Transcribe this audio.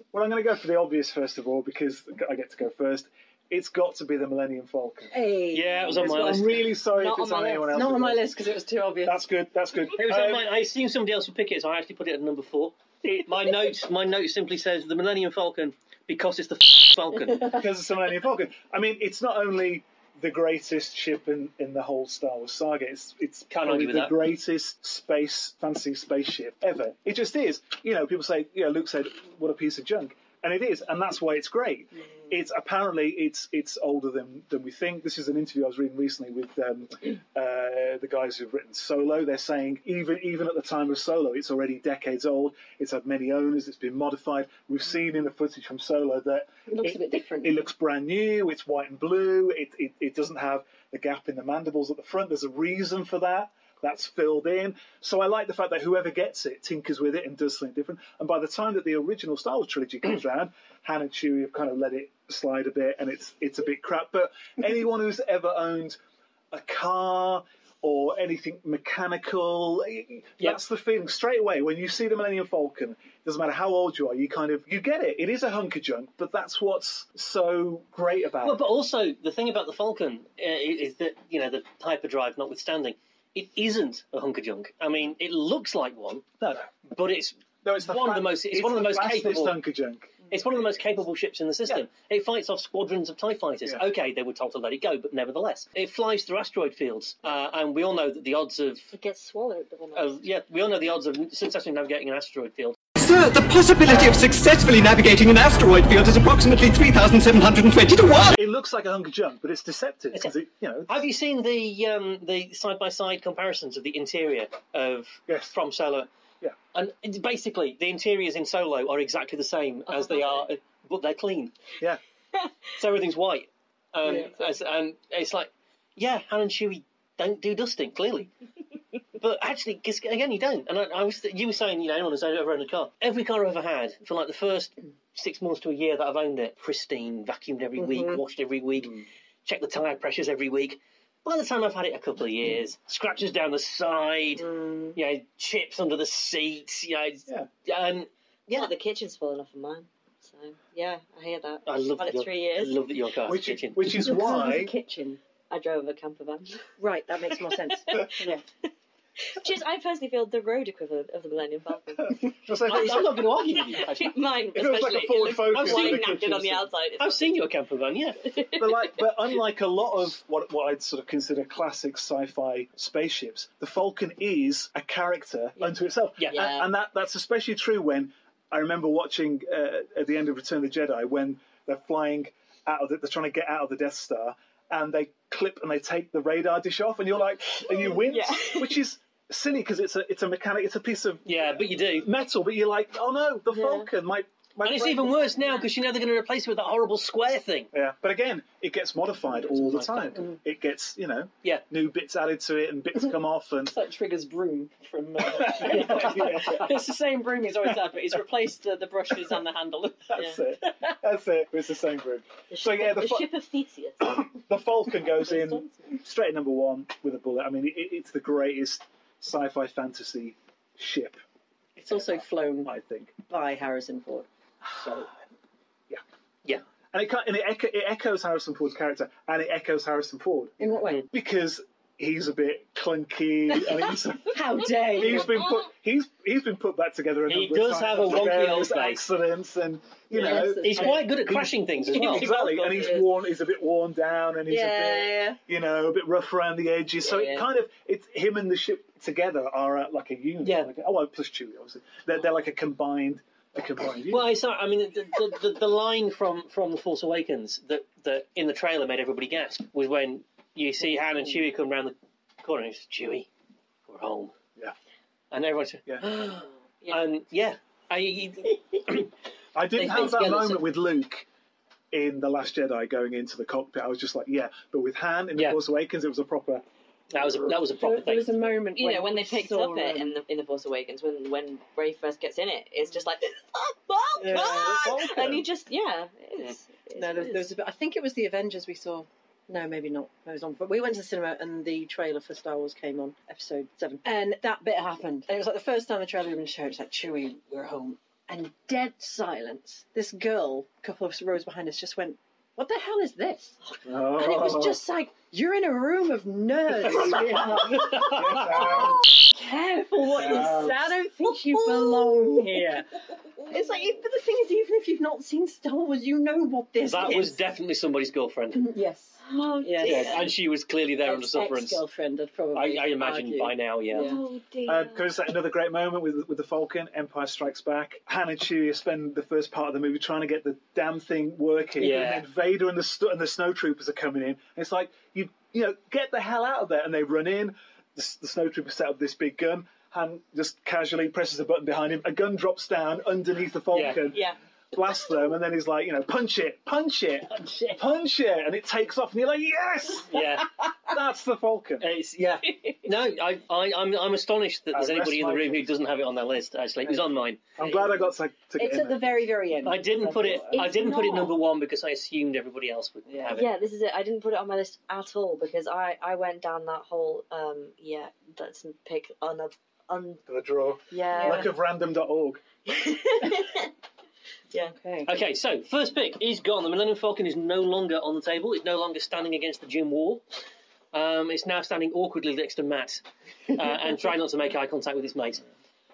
Well, I'm going to go for the obvious first of all because I get to go first. it's got to be the Millennium Falcon. Hey. Yeah, it was on It's my got- list. I'm really sorry Not if it's on on, my anyone list. else. Not on my list because it was too obvious. That's good. That's good. It was Um, on mine. I assume somebody else would pick it, so I have to put it at number four. My note, my note simply says the Millennium Falcon because it's the f- Falcon. because it's the Millennium Falcon. I mean, it's not only the greatest ship in, in the whole Star Wars saga. It's it's Can't argue probably with the that. greatest space fantasy spaceship ever. It just is. You know, people say, you know, Luke said, "What a piece of junk," and it is, and that's why it's great. It's apparently it's it's older than than we think. This is an interview I was reading recently with um, uh, the guys who've written Solo. They're saying even even at the time of Solo, it's already decades old. It's had many owners. It's been modified. We've seen in the footage from Solo that It looks a bit different. it looks brand new. It's white and blue. It, it, it doesn't have the gap in the mandibles at the front. There's a reason for that. That's filled in. So I like the fact that whoever gets it tinkers with it and does something different. And by the time that the original Star Wars trilogy comes around, Han and Chewie have kind of let it slide a bit, and it's it's a bit crap. But anyone who's ever owned a car or anything mechanical. That's the feeling straight away when you see the Millennium Falcon. Doesn't matter how old you are, you kind of you get it. It is a hunk of junk, but that's what's so great about well, it. but also the thing about the Falcon uh, is that you know the hyperdrive, notwithstanding, it isn't a hunk of junk. I mean, it looks like one, No, no, but it's no. It's the One of the most- it's one of the most fastest capable- hunk of junk. It's one of the most capable ships in the system. It fights off squadrons of TIE fighters. Yeah. Okay, they were told to let it go, but nevertheless. It flies through asteroid fields, uh, and we all know that the odds of, It gets swallowed. by Uh, the of. Yeah, we all know the odds of successfully navigating an asteroid field. Sir, the possibility of successfully navigating an asteroid field is approximately 3,720 to 1! It looks like a hunk of junk, but it's deceptive because it, you know. Have you seen the um, the side by side comparisons of the interior of Yes. from Solo? Yeah. And it's basically, the interiors in Solo are exactly the same as they are, but they're clean. Uh-huh. Yeah. So everything's white, um, Yeah. as- and it's like, yeah, Han and Chewie don't do dusting clearly, but actually, 'cause again, you don't. And I, I was, you were saying, you know, anyone who's ever owned a car, every car I've ever had for like the first six months to a year that I've owned it, pristine, vacuumed every Mm-hmm. week, washed every week, Mm. checked the tire pressures every week. By the time I've had it a couple Mm. of years, scratches down the side, Mm. you know, chips under the seat, you know, um, and yeah, the kitchen's fallen off of mine. So yeah, I hear that. I love Had that it your, three years. I love that your car's Which, kitchen. which is Looks like why there's a kitchen. I drove a camper van. Right, that makes more sense. yeah. Which is, I personally feel the road equivalent of the Millennium Falcon. I was like, I, am not going to argue with you. Actually. Mine, It looks like a especially. Ford it Focus looks with a really kitchen knackered on the seat. outside. I've seen your camper van, yeah. but like, but unlike a lot of what what I'd sort of consider classic sci-fi spaceships, the Falcon is a character unto itself. Yeah. A- Yeah. And, that that's especially true when I remember watching uh, at the end of Return of the Jedi when they're flying out of the, they're trying to get out of the Death Star and they clip and they take the radar dish off and you're like and Oh, you wince, Yeah. which is silly because it's a it's a mechanic, it's a piece of Yeah, but you do. metal, but you're like, oh no, the Falcon, my. my And it's friend- even worse now because you know they're going to replace it with that horrible square thing. yeah, but again, it gets modified all the time. It gets, you know, Yeah. new bits added to it and bits come off and It's like Trigger's broom from. Uh, Yeah, yeah, it's the same broom he's always had, but he's replaced the, the brushes and the handle. that's it that's it it's the same group The so ship- yeah the, the fa- ship of Theseus. the falcon goes in straight at number one with a bullet i mean it, it's the greatest sci-fi fantasy ship It's also flown i think by Harrison Ford. so Yeah. and it, can't- and it, echo, it echoes harrison ford's character and it echoes harrison ford In what way? because he's a bit clunky and he's How dare you? He's been put. He's he's been put back together. A He number does of times have a after wonky various old face. accidents, and you Yes, know it's He's quite good at crashing things as well. exactly. And he's Yes. worn. He's a bit worn down, and he's a bit, yeah. you know, a bit rough around the edges. So Yeah. it kind of it's him and the ship together are uh, like a unit. Yeah. Like, oh, well, plus Chewie, obviously. They're, they're like a combined, a combined unit. Well, it's not, I mean, the, the, the, the line from, from The Force Awakens that, that in the trailer made everybody gasp was when you see Han and Chewie come round the corner and it's Chewie, we're home. Yeah. And everyone's, yeah. Oh. Yeah. and yeah. I, I they didn't fit together, have that so- moment with Luke. In the Last Jedi, going into the cockpit, I was just like, "Yeah." But with Han in the Yeah. Force Awakens, it was a proper. that was a, that was a proper There, there thing. was a moment you know when they we picked saw up it him. in the in the Force Awakens when when Ray first gets in it, it's just like Yeah, Falcon, Falcon. and you just yeah, it is. It No, there was, is. there was a bit, I think it was the Avengers we saw. No, maybe not. That was on. But we went to the cinema and the trailer for Star Wars came on, episode seven. And that bit happened. And it was like the first time the trailer had been shown. It's like, Chewie, we're home. And dead silence. This girl, a couple of rows behind us, just went, what the hell is this? Oh. And it was just like, you're in a room of nerds. sweetheart. Careful what you say. I don't think you belong here. It's like, but the thing is, even if you've not seen Star Wars, you know what this That is. was definitely somebody's girlfriend. yes. Oh, Yeah. dear. Yeah, and she was clearly there under sufferance. Ex-girlfriend, I'd I, probably. I imagine argue. by now, yeah. Yeah. Oh, dear. Uh, goes that another great moment with with the Falcon, Empire Strikes Back. Han and Chewie spend the first part of the movie trying to get the damn thing working, Yeah. and then Vader and the st- and the snowtroopers are coming in. And it's like you you know get the hell out of there, and they run in. The, s- the snowtroopers set up this big gun. Han just casually presses a button behind him. A gun drops down underneath the Falcon, Yeah. blasts them, and then he's like, you know, punch it, punch it, punch it, and it takes off. And you're like, yes, Yeah. that's the Falcon. It's, yeah. No, I, I, I'm, I'm astonished that there's I rest anybody in the my room who case. doesn't have it on their list. Actually, it was on mine. I'm glad I got to, to get It's in at the there. very, very end. I didn't put it. I It's didn't put it not. number one because I assumed everybody else would Yeah. have it. yeah, this is it. I didn't put it on my list at all because I, I went down that whole, um, yeah, let's pick on a, un, The draw. yeah. Lack of random.org. Okay. Okay, so first pick is gone. The Millennium Falcon is no longer on the table. It's no longer standing against the gym wall. Um, it's now standing awkwardly next to Matt uh, and trying not to make eye contact with his mate.